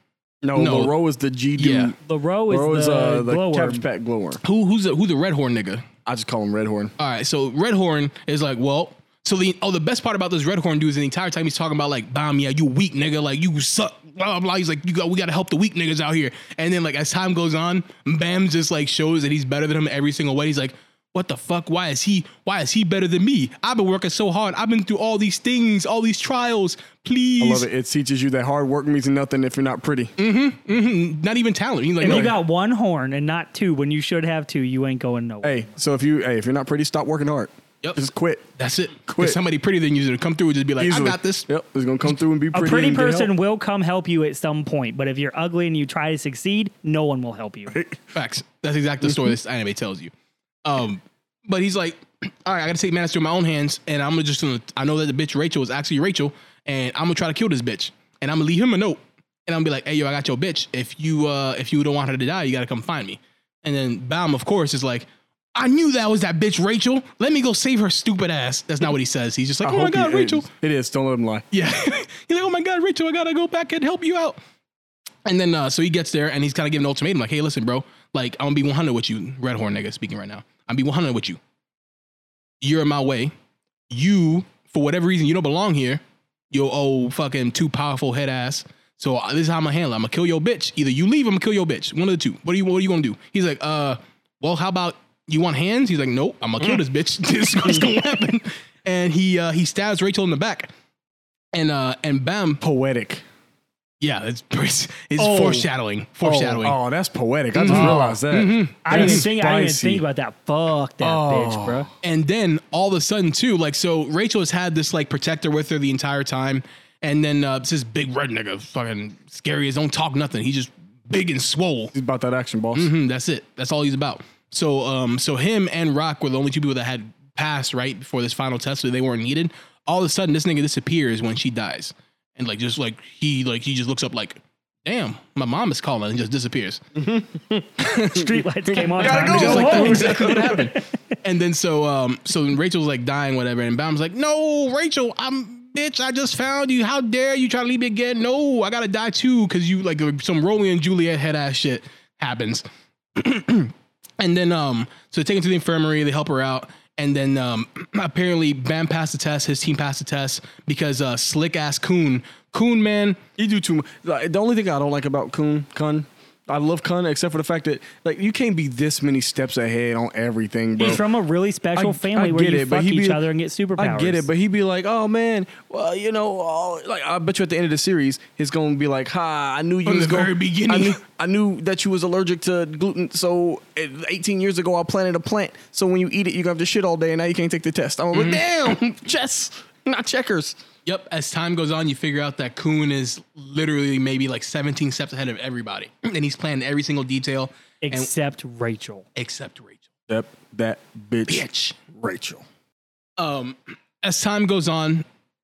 No, No. LaRoe is the G dude. Yeah. LaRoe is LaRoe is the, uh, the glowworm. Cabbage Patch Glowworm. Who who's the, who the red horn nigga? I just call him Red Horn. All right, so Red Horn is like, well, so the oh the best part about this Red Horn dude is the entire time he's talking about like, bomb, yeah, you weak nigga, like you suck, blah blah blah. He's like, you got we got to help the weak niggas out here. And then like as time goes on, Bam just like shows that he's better than him every single way. He's like. What the fuck? Why is he? Why is he better than me? I've been working so hard. I've been through all these things, all these trials. Please, I love it. It teaches you that hard work means nothing if you're not pretty. Mm. not even talent. He's like, If no, you got one horn and not two when you should have two, you ain't going nowhere. Hey, so if you hey, if you're not pretty, stop working hard. Yep. Just quit. that's it. Quit. Because somebody prettier than you is gonna come through and just be like, Easily. I got this. Yep. It's gonna come through and be A pretty. pretty and get person help. will come help you at some point, but if you're ugly and you try to succeed, no one will help you. Facts. That's exactly the Mm-hmm. story this anime tells you. Um, but he's like, all right, I gotta take matters through my own hands, and I'm gonna just gonna. I know that the bitch Rachel is actually Rachel, and I'm gonna try to kill this bitch, and I'm gonna leave him a note, and I'm gonna be like, hey yo, I got your bitch. If you uh, if you don't want her to die, you gotta come find me. And then Baum, of course, is like. I knew that was that bitch Rachel. Let me go save her stupid ass. That's not what he says. He's just like, I oh my hope god, you- Rachel. It is. Don't let him lie. Yeah. he's like, oh my God, Rachel, I gotta go back and help you out. And then uh, so he gets there and he's kind of giving an ultimatum, like, hey, listen, bro, like I'm gonna be 100 with you, Red Horn nigga speaking right now. I'm be 100 with you. You're in my way. You, for whatever reason, you don't belong here. Yo, old fucking too powerful head ass. So uh, this is how I'm gonna handle. it. I'm gonna kill your bitch. Either you leave, I'm gonna kill your bitch. One of the two. What are you? What are you gonna do? He's like, uh, well, how about you want hands? He's like, nope. I'm gonna kill this bitch. this is what's gonna happen. And he uh, he stabs Rachel in the back. And uh, and bam, Poetic. yeah, it's it's, it's foreshadowing, foreshadowing. Mm-hmm. Oh, oh, that's poetic. I just realized that. I didn't That's think I didn't spicy. even Oh. think about that. Fuck that bitch, bro. And then all of a sudden, too, like so, Rachel has had this like protector with her the entire time, and then uh, it's this big red nigga, fucking scary as don't talk nothing. He's just big and swole. He's about that action, boss. Mhm, that's it. That's all he's about. So, um, so him and Rock were the only two people that had passed right before this final test, so they weren't needed. All of a sudden, this nigga disappears when she dies, and like just like he like he just looks up like, damn, my mom is calling, and just disappears. Streetlights came on. Gotta time go. to Just like home. that, exactly what happened. And then so um so Rachel's like dying, whatever, and Bam's like, No, Rachel, I'm bitch, I just found you. How dare you try to leave me again? No, I gotta die too, cause you like uh, some Romeo and Juliet head ass shit happens. and then um so they take her to the infirmary, they help her out. And then um, apparently Bam passed the test, his team passed the test because uh, slick ass Coon, Coon man, You do too much. Like, the only thing I don't like about Kun, Kun, I love Kun, except for the fact that like you can't be this many steps ahead on everything, bro. He's from a really I- special family I where get you it, but fuck he each be- other and get superpowers. I get it, but he'd be like, "Oh man, well, you know, oh, like I bet you at the end of the series, he's gonna be like, ha, I knew you From was the gonna, very beginning. I knew, I knew that you was allergic to gluten, so eh, 18 years ago, I planted a plant. So when you eat it, you gonna have to shit all day, and now you can't take the test. I'm like, damn, chess, not checkers. Yep. As time goes on, you figure out that Kuhn is literally maybe like 17 steps ahead of everybody, and he's planning every single detail and- except Rachel. except Rachel. Yep, that Bitch. Rachel. Um, as time goes on,